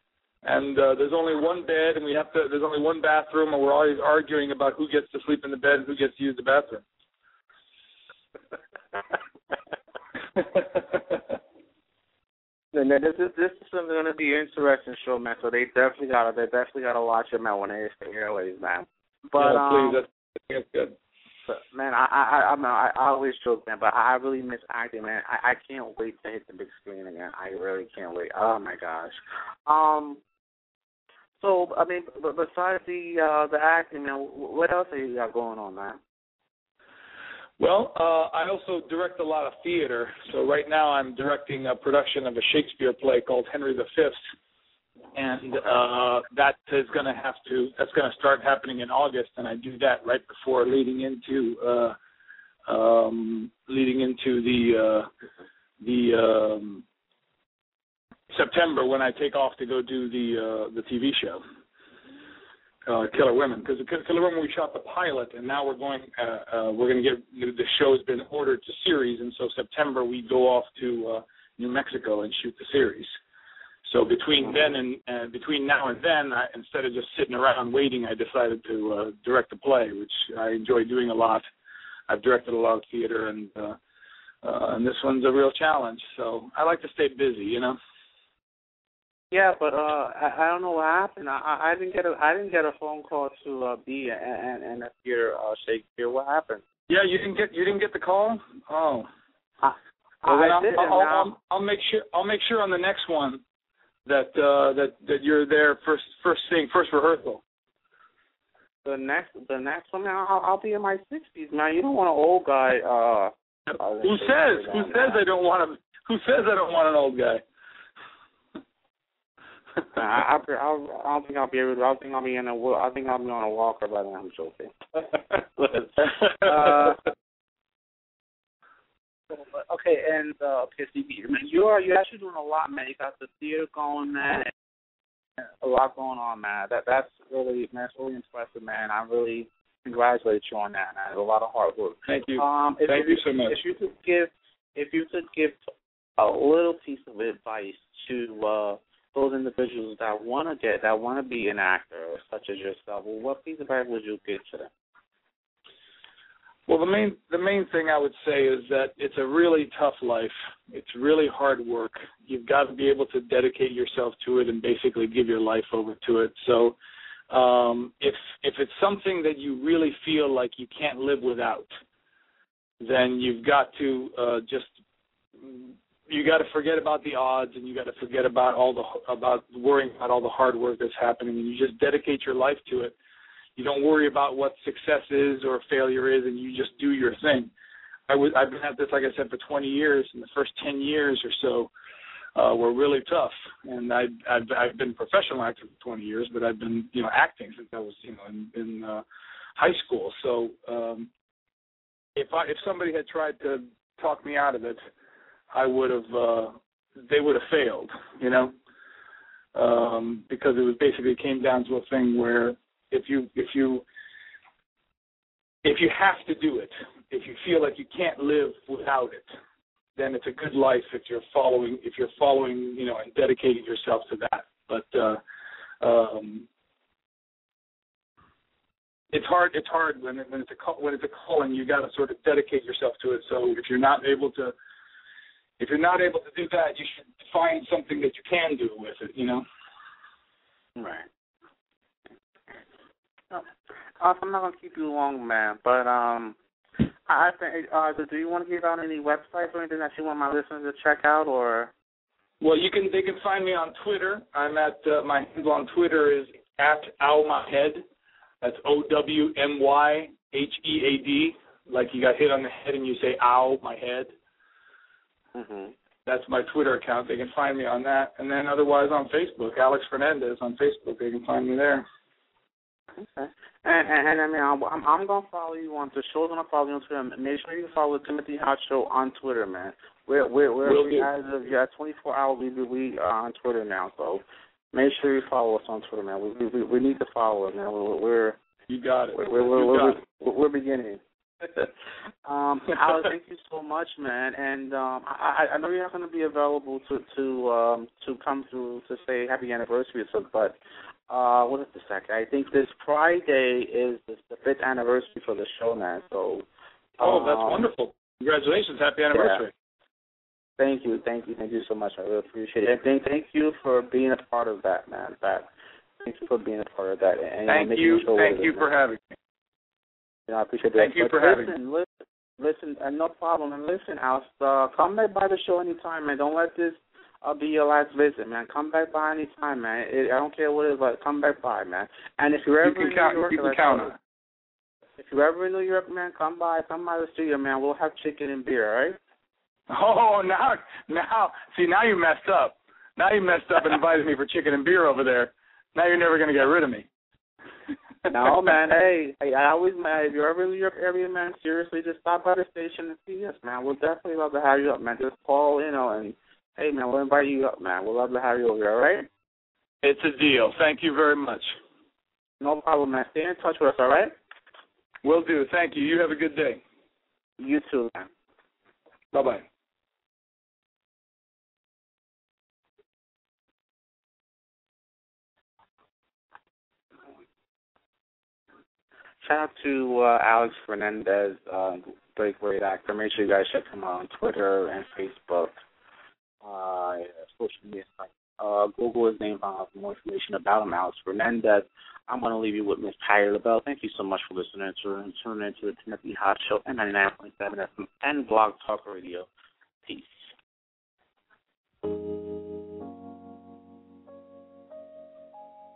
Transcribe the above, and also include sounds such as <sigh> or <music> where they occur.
And uh, there's only one bed, and we have to. There's only one bathroom, and we're always arguing about who gets to sleep in the bed and who gets to use the bathroom. <laughs> <laughs> Then this is this is going to be an interesting show, man. So they definitely got to they definitely got to watch it, man, when they hit the airways, man. But yeah, um, that's, that's good. But man, I I I, I, I always joke, man, but I really miss acting, man. I I can't wait to hit the big screen again. I really can't wait. Oh my gosh. Um. So I mean, but besides the uh the acting, man, what else are you got going on, man? Well, uh, I also direct a lot of theater. So right now I'm directing a production of a Shakespeare play called Henry V, and uh, that is going to have to. That's going to start happening in August, and I do that right before leading into uh, um, leading into the uh, the um, September when I take off to go do the uh, the TV show uh, Killer Women because Killer Women we shot the pilot and now we're going uh, uh, we're going to get the show's been ordered to series and so September we go off to uh, New Mexico and shoot the series. So between then and uh, between now and then, I, instead of just sitting around waiting, I decided to uh, direct a play, which I enjoy doing a lot. I've directed a lot of theater, and uh, uh, and this one's a real challenge. So I like to stay busy, you know. Yeah, but uh, I, I don't know what happened. I, I didn't get a I didn't get a phone call to uh, be and and, and appear uh, Shakespeare. What happened? Yeah, you didn't get you didn't get the call. Oh. I, Well, I I'll, did, I'll, I'll, I'll, I'll make sure I'll make sure on the next one that uh, that that you're there first first thing first rehearsal. the next the next one, man, I'll, I'll be in my sixties, man. You don't want an old guy. uh uh, Who says? Who says I don't want a? Who says I don't want an old guy? <laughs> I, I, I'll, I don't think I'll be able. To, I don't think I'll be in a. wa- I think I'll be on a walker by then. I'm joking. <laughs> <laughs> uh, okay, and uh, okay, so you, man, you are you're actually doing a lot, man. You got the theater going, man. A lot going on, man. That that's really man, that's really impressive, man. I really congratulate you on that, man. It's a lot of hard work. Thank you. Um, if Thank you so much. If you could give, if you could give a little piece of advice to uh, those individuals that want to get, that want to be an actor, such as yourself, well, what piece of advice would you give to them? Well, the main the main thing I would say is that it's a really tough life. It's really hard work. You've got to be able to dedicate yourself to it and basically give your life over to it. So, um, if if it's something that you really feel like you can't live without, then you've got to uh, just you got to forget about the odds and you got to forget about all the about worrying about all the hard work that's happening and you just dedicate your life to it you don't worry about what success is or failure is, and you just do your thing. I was I've been at this like I said for 20 years, and the first 10 years or so uh, were really tough. And I I've I've been professional actor for 20 years, but I've been you know acting since I was you know in, in uh, high school. So um, if I if somebody had tried to talk me out of it, I would have uh, they would have failed. You know. Um, because it was basically came down to a thing where if you if you if you have to do it, if you feel like you can't live without it, then it's a good life if you're following if you're following you know and dedicating yourself to that. But uh, um, it's hard. It's hard when it, when it's a call, when it's a calling. You got to sort of dedicate yourself to it. So if you're not able to if you're not able to do that, you should find something that you can do with it. You know. Right. Uh, I'm not gonna keep you long, man. But um, I think. Uh, do you want to give out any websites or anything that you want my listeners to check out, or? Well, you can. They can find me on Twitter. I'm at uh, my handle on Twitter is at Owmyhead. That's O W M Y H E A D. Like you got hit on the head and you say "Ow, my head." Mm-hmm. That's my Twitter account. They can find me on that, and then otherwise on Facebook, Alex Fernandez on Facebook. They can find me there. Okay. And, and, and I mean, I'm, I'm I'm gonna follow you on the show's gonna follow you on Twitter. Make sure you follow Timothy Hot Show on Twitter, man. We're we're we're Will we as of yeah, 24 hours we we are on Twitter now. So Make sure you follow us on Twitter, man. We we we need to follow it, man. We're, we're you got it. We're we're we're, we're, it. we're, we're beginning. <laughs> um, Alex, thank you so much, man. And um, I, I know you're not going to be available to to um, to come through to say happy anniversary, so but uh, what is the second? I think this Friday is the, the fifth anniversary for the show, man. So. Oh, that's um, wonderful! Congratulations, happy anniversary. Thank you, thank you, thank you so much. I really appreciate it. And thank, thank you for being a part of that, man. That thanks for being a part of that. And, Thank you, show thank you for having me. You know, I appreciate that. Thank you But for having listen, Listen, listen, uh, no problem. And listen, Al, uh, come back by the show anytime, man. Don't let this uh, be your last visit, man. Come back by anytime, man. It, I don't care what it is, but come back by, man. And if you're You ever can in count. New York, You can count on. If you're ever in New York, man, come by, come by the studio, man. We'll have chicken and beer, all right? Oh, <laughs> now, now, see, now you messed up. Now you messed up and invited me for chicken and beer over there. Now you're never going to get rid of me. No, man. Hey, hey, I always, man. If you're ever in the New York area, man, seriously, just stop by the station and see us, man. We'll definitely love to have you up, man. Just call, you know, and hey, man, we'll invite you up, man. We'll love to have you over here, all right? It's a deal. Thank you very much. No problem, man. Stay in touch with us, all right? Will do. Thank you. You have a good day. You too, man. Bye bye. Shout out to uh, Alex Fernandez, uh, great, great actor. Make sure you guys check him out on Twitter and Facebook, uh, social media sites. Uh, Google his name, find out more information about him, Alex Fernandez. I'm going to leave you with Miss Patti LaBelle. Thank you so much for listening to and tuning into the Timothy Hot Show and 99.7 FM and Blog Talk Radio. Peace.